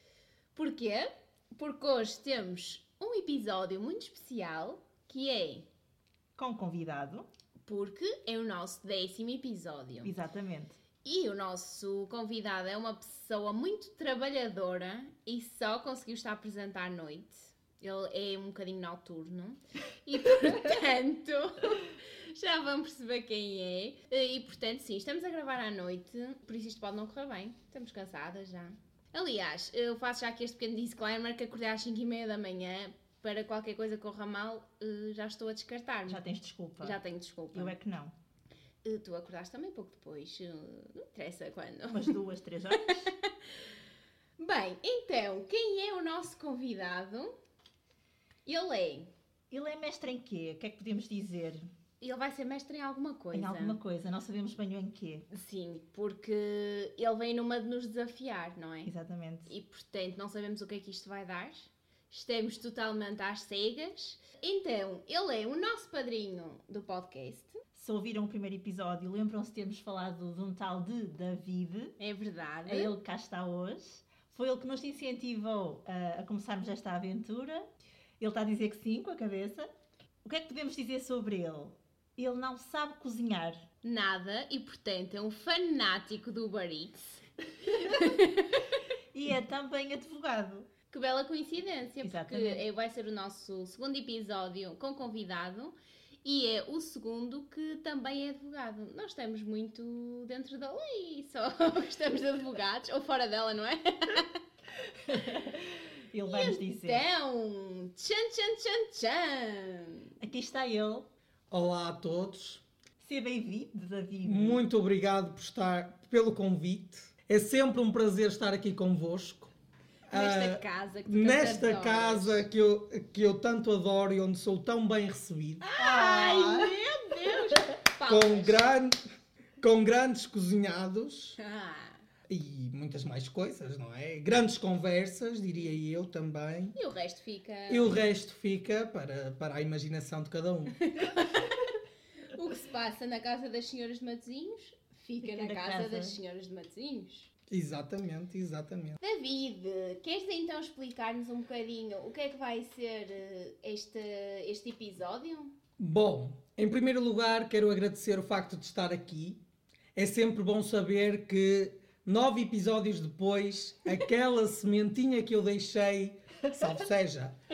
Porquê? Porque hoje temos um episódio muito especial que é Com convidado, porque é o nosso décimo episódio. exatamente. E o nosso convidado é uma pessoa muito trabalhadora e só conseguiu estar presente à noite. Ele é um bocadinho noturno e, portanto, já vão perceber quem é. E, portanto, sim, estamos a gravar à noite, por isso isto pode não correr bem. Estamos cansadas já. Aliás, eu faço já aqui este pequeno disclaimer que acordei às 5h30 da manhã para qualquer coisa corra mal, eh, já estou a descartar-me. Já tens desculpa. Já tenho desculpa. Eu é que não. Eh, Tu acordaste também pouco depois, eh, não interessa quando. Umas duas, três horas. Bem, então, quem é o nosso convidado? Ele é. Ele é mestre em quê? O que é que podemos dizer? Ele vai ser mestre em alguma coisa. Em alguma coisa, não sabemos bem o em quê. Sim, porque ele vem numa de nos desafiar, não é? Exatamente. E portanto, não sabemos o que é que isto vai dar. Estamos totalmente às cegas. Então, ele é o nosso padrinho do podcast. Se ouviram o primeiro episódio, lembram-se de termos falado de um tal de David. É verdade. É ele que cá está hoje. Foi ele que nos incentivou a, a começarmos esta aventura. Ele está a dizer que sim, com a cabeça. O que é que podemos dizer sobre ele? Ele não sabe cozinhar. Nada, e portanto, é um fanático do Uber Eats. E é também advogado. Que bela coincidência, Exatamente. porque é- vai ser o nosso segundo episódio com convidado e é o segundo que também é advogado. Nós estamos muito dentro da lei, só estamos de advogados, ou fora dela, não é? Ele vai nos dizer. Então, tchan tchan tchan tchan! Aqui está ele. Olá a todos, Seja bem-vindo, David. muito obrigado por estar, pelo convite. É sempre um prazer estar aqui convosco. Nesta Ah, casa que tu tanto nesta adoras. casa que eu, que eu tanto adoro e onde sou tão bem recebido, Ah, Ai meu Deus! com, Palmas. gran, com grandes cozinhados Ah, e muitas mais coisas, não é? Grandes conversas, diria eu também. e o resto fica. E o resto fica para, para a imaginação de cada um. O que se passa na casa das senhoras de Matozinhos fica, na, casa, das senhoras de Matozinhos. Exatamente, exatamente. David, queres então explicar-nos um bocadinho o que é que vai ser eh, este, este episódio? Bom, em primeiro lugar, quero agradecer o facto de estar aqui. É sempre bom saber que nove episódios depois, aquela sementinha que eu deixei, salvo seja,